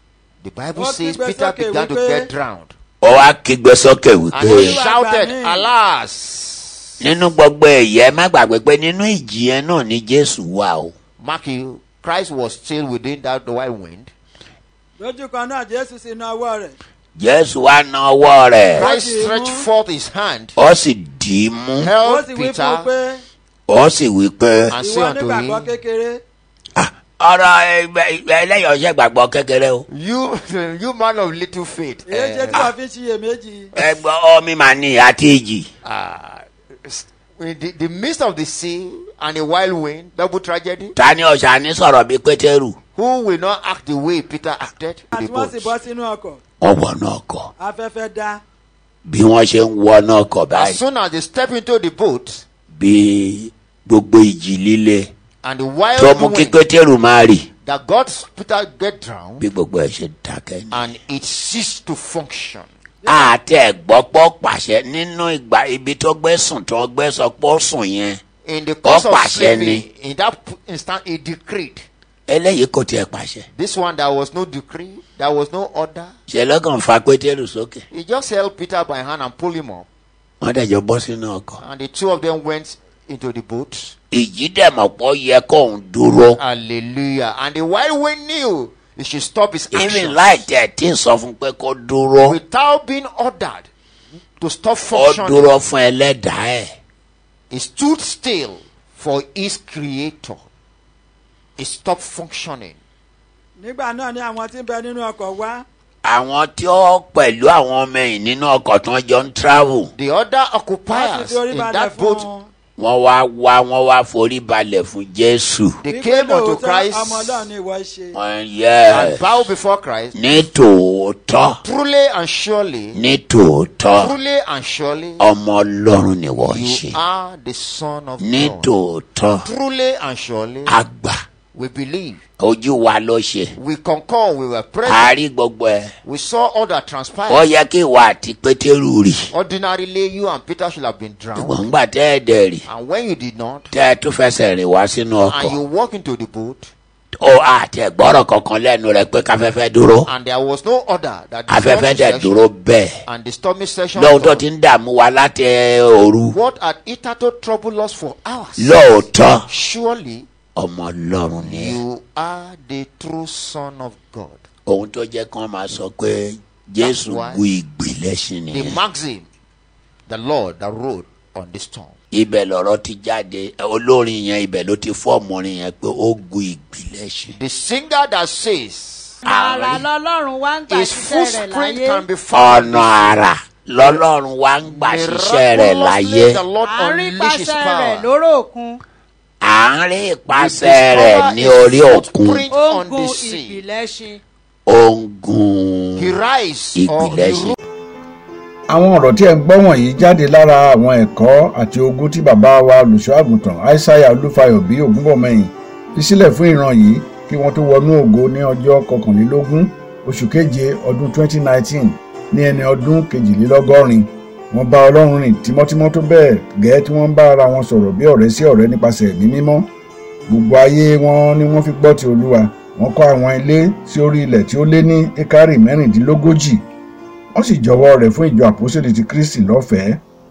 The Bible What says did they Peter say, began to Kewipe? get drowned. ó wá kígbe sókè And wípé he Yeah. shouted, Amen. Alas! nínú gbogbo ẹ̀yẹ má gbàgbé pé nínú ìjì yẹn náà ni jésù wà o Mark, you, Christ was still within that whirlwind. lójú kan náà jésù sì na ọwọ́ rẹ̀ jésù wá na ọwọ́ rẹ̀ Christ did stretched you- forth his hand, ó sì dì í mú ó held sì wí fún un pé Peter, ó sì wí pé and ìwọ said unto nígbàgbọ́ him, kékeré "Ah, ọ̀rọ̀ ẹgbẹ́- ẹgbẹ́ ẹlẹ́yìn ọ̀sẹ̀ gbàgbọ́ kékeré o you, you man of little faith. èyí ṣe eh, tí wọ́n fi ń ṣiyèméjì ẹgbọ́ omi mà ní àti ìjì ah, s- in the, the midst of the sea and a whirlwind, double tragedy, ta ni ọ̀sà ní sọ̀rọ̀ bíi pétérù who will not act the way Peter acted? with àti the wọ́n sì boats? bọ́ sínú ọkọ̀ wọ́n wọnú ọkọ̀ afẹ́fẹ́ dá bí wọ́n ṣe ń wọnú ọkọ̀ As báyìí soon as they step into the boat bí gbogbo ìjì líle and the tó mú wild kí wind pétérù máa rì that got Peter get drowned bí gbogbo ẹ̀ ṣe ń dákẹ́ ni. and it ceased to function. àti ẹ̀gbọ́pọ̀ pàṣẹ nínú ìgbà ibi tó gbé sùn tó gbé sọ pọ̀ sùn yẹn In the course of Ọ̀pàṣẹ sleeping, ni. in that p- instant, he decreed. eléyìí kò tiẹ̀ pàṣẹ This one, there was no decree, there was no order. ṣe lọ́gàn fa pétérù sókè He just held Peter by hand and pulled him up, wọ́n dẹ̀jọ́ bọ́ sínú ọkọ̀ and the two of them went into the boat. ìjì dẹ̀mọ̀pọ̀ yẹ kóun dúró Hallelujah! And the wild wind knew he should stop his even action láì tẹ̀ tí ń sọ fún pé kó dúró without being ordered to stop ó functioning. dúró fún ẹlẹ́dàá ẹ̀ He stood still for his creator. He stopped functioning. nígbà náà ni àwọn tí ń bẹ nínú ọkọ̀ wá àwọn tí ó pẹ̀lú àwọn ọmọ ẹ̀yìn nínú ọkọ̀ tí wọ́n jọ ń travel The other wọ́n sì occupiers fi orí in balẹ̀ that fún boat, un wọ́n wá wá wọ́n wá forí balẹ̀ fún jésù they wípé came unto lóòótọ́ ọmọ Christ ọlọ́run ni ìwọ ṣe wọ́n and yẹ bowed before Christ. ní tòótọ́ Truly and surely, ní tòótọ́. truly and surely, ọmọ ọlọ́run ni wọ́n ń ṣe you are the Son of ní God. tòótọ́ Truly and surely, àgbà we believe. ojú wa ló ṣe We concur, we were a present. rí gbogbo ẹ We saw all that ó transpired. yẹ kí ìwà àti pétérù rì Ordinarily, you and Peter should have been drowned. ṣùgbọ́n ńgbà tẹ́ ẹ dẹ̀ rì And when you did not, tẹ́ ẹ tún fẹsẹ̀ rìn wá sínú ọkọ̀ and you walk into the boat, ó àti ẹ̀gbọ́rọ̀ kankan lẹ́nu rẹ̀ pé káfẹ́fẹ́ dúró and there was no order that the afẹ́fẹ́ stormy dẹ̀ session- dúró bẹ́ẹ̀ and the stormy session lóhun tó thought, ti ń dààmú wa láti ẹ, òru what had hitherto troubled us for hours lóòótọ́ surely ọmọ ọlọ́run ni ẹ́. you are the true son of god ohun tó jẹ́ kán máa sọ pé jésù That's why- gu ìgbì lẹ́sìn the nìyẹn maxim the lord that rode on the storm ibẹ̀ lọ̀rọ̀ ti jáde olórin yẹn ibẹ̀ ló ti fọ́ọ̀mù orin yẹn pé ó gu ìgbìlẹ̀ṣẹ̀. the singer that says Àrà lọ́lọ́run wá ń gbà his ṣiṣẹ́ rẹ̀ footprint láyé. can be found ọ̀nà àrà lọ́lọ́run wá ń gbà ṣiṣẹ́ rẹ̀ láyé Miraculously, the lord À ń rí unleashes his pàṣẹ rẹ̀ power lóró òkun. à ń rí ìpàṣẹ rẹ̀ ní orí òkun footprint Ó on the gun sea ìbìlẹ̀ṣin. ó ń gun he rise or he ìgbìlẹ̀ṣẹ̀. àwọn ọ̀rọ̀ tí ẹ̀ ń gbọ́ wọ̀nyí jáde lára àwọn ẹ̀kọ́ àti ogún tí bàbá wa olùṣọ́ àgùntàn aishaiya olúfayọ bí ògúnbọ̀mọyìn fi sílẹ̀ fún ìran yìí kí wọ́n tó wọnú ògo ní ọjọ́ kọkànlélógún oṣù keje ọdún 2019 ní ẹni ọdún kejìlélọ́gọ́rin wọ́n bá ọlọ́run rìn tímọ́tímọ́ tó bẹ́ẹ̀ gẹ́ẹ́ tí wọ́n bá ara wọn sọ̀rọ̀ bí ọ̀rẹ́ sí ọ̀rẹ́ nípasẹ̀ ẹ̀mí mímọ́ gbogbo ayé wọn ni wọ́n fi gbọ́ ti olúwa wọ́n kọ́ àwọn ilé sí orí ilẹ̀ tí ó lé ní ekari mẹ́rìndínlógójì wọ́n sì jọ̀wọ́ rẹ̀ fún ìjọ àpòsílẹ̀ ti kristi lọ́fẹ̀ẹ́